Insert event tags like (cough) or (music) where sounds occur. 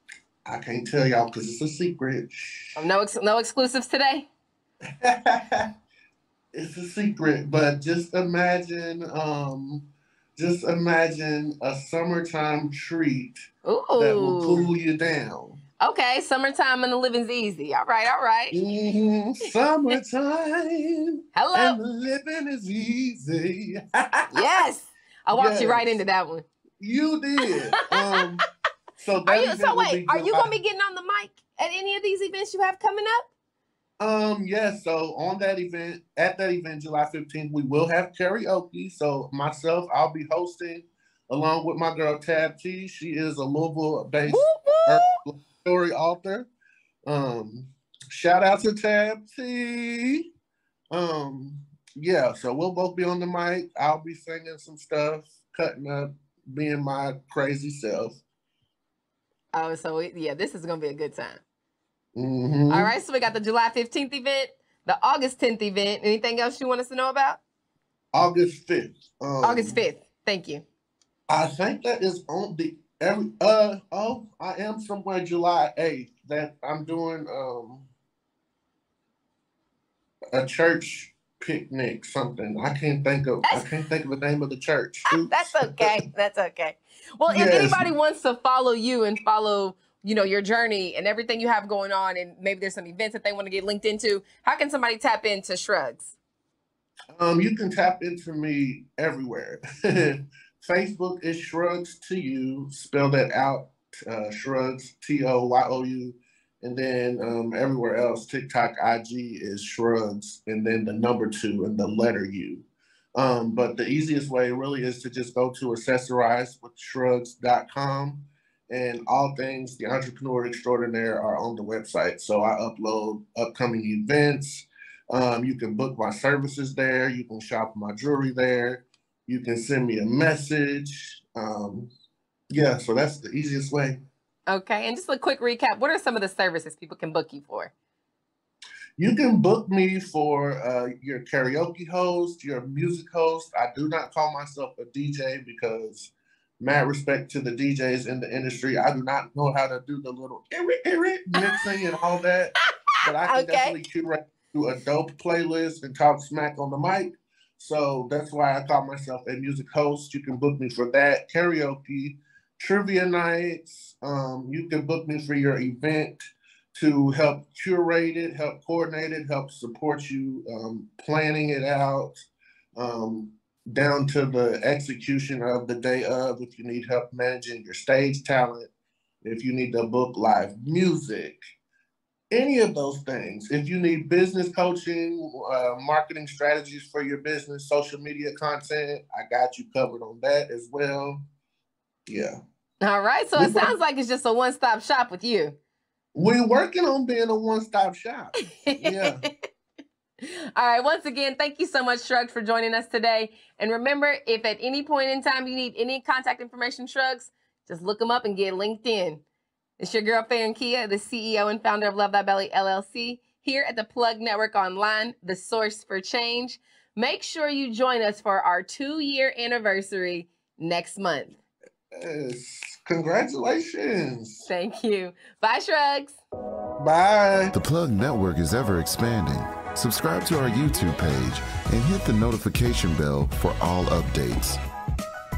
I can't tell y'all because it's a secret. No, ex- no exclusives today. (laughs) it's a secret, but just imagine, um, just imagine a summertime treat Ooh. that will cool you down. Okay, summertime and the living's easy. All right, all right. Mm-hmm. (laughs) Summertime. Hello. And the living is easy. (laughs) yes, I walked yes. you right into that one. You did. Um, so are you? So wait, are you gonna be getting on the mic at any of these events you have coming up? Um, yes. Yeah, so on that event, at that event, July 15th, we will have karaoke. So myself, I'll be hosting along with my girl Tab T. She is a Louisville-based story author. Um, shout out to Tab T. Um, yeah, so we'll both be on the mic. I'll be singing some stuff, cutting up, being my crazy self. Oh, so yeah, this is gonna be a good time. Mm-hmm. All right, so we got the July 15th event, the August 10th event. Anything else you want us to know about? August 5th. Um, August 5th. Thank you. I think that is on the every uh oh, I am somewhere July 8th that I'm doing um a church picnic something. I can't think of I can't think of the name of the church. (laughs) That's okay. That's okay. Well, Yes. if anybody wants to follow you and follow, you know, your journey and everything you have going on, and maybe there's some events that they want to get linked into, how can somebody tap into Shrugs? Um, you can tap into me everywhere. (laughs) Facebook is Shrugs to you. Spell that out. Uh, Shrugs T O Y O U. And then um, everywhere else, TikTok, IG is Shrugs, and then the number two and the letter U. Um, but the easiest way really is to just go to accessorizewithshrugs.com and all things the entrepreneur extraordinaire are on the website. So I upload upcoming events. Um, you can book my services there. You can shop my jewelry there. You can send me a message. Um, yeah, so that's the easiest way. Okay, and just a quick recap: what are some of the services people can book you for? You can book me for uh, your karaoke host, your music host. I do not call myself a DJ because, mad respect to the DJs in the industry, I do not know how to do the little mixing and all that. But I can Okay. definitely curate to a dope playlist and talk smack on the mic. So that's why I call myself a music host. You can book me for that karaoke, trivia nights. Um, you can book me for your event to help curate it, help coordinate it, help support you um, planning it out, um, down to the execution of the day of. If you need help managing your stage talent, if you need to book live music, any of those things. If you need business coaching, uh, marketing strategies for your business, social media content, I got you covered on that as well. Yeah. All right. So it sounds like it's just a one stop shop with you. We're working on being a one stop shop. Yeah. (laughs) All right. Once again, thank you so much, Shrugs, for joining us today. And remember, if at any point in time you need any contact information, Shrugs, just look them up and get LinkedIn. It's your girl, Fairen Kia, the CEO and founder of Love Thy Belly LLC, here at the Plug Network Online, the source for change. Make sure you join us for our two year anniversary next month. Yes. Congratulations. Thank you. Bye, Shrugs. Bye. The Plug Network is ever expanding. Subscribe to our YouTube page and hit the notification bell for all updates.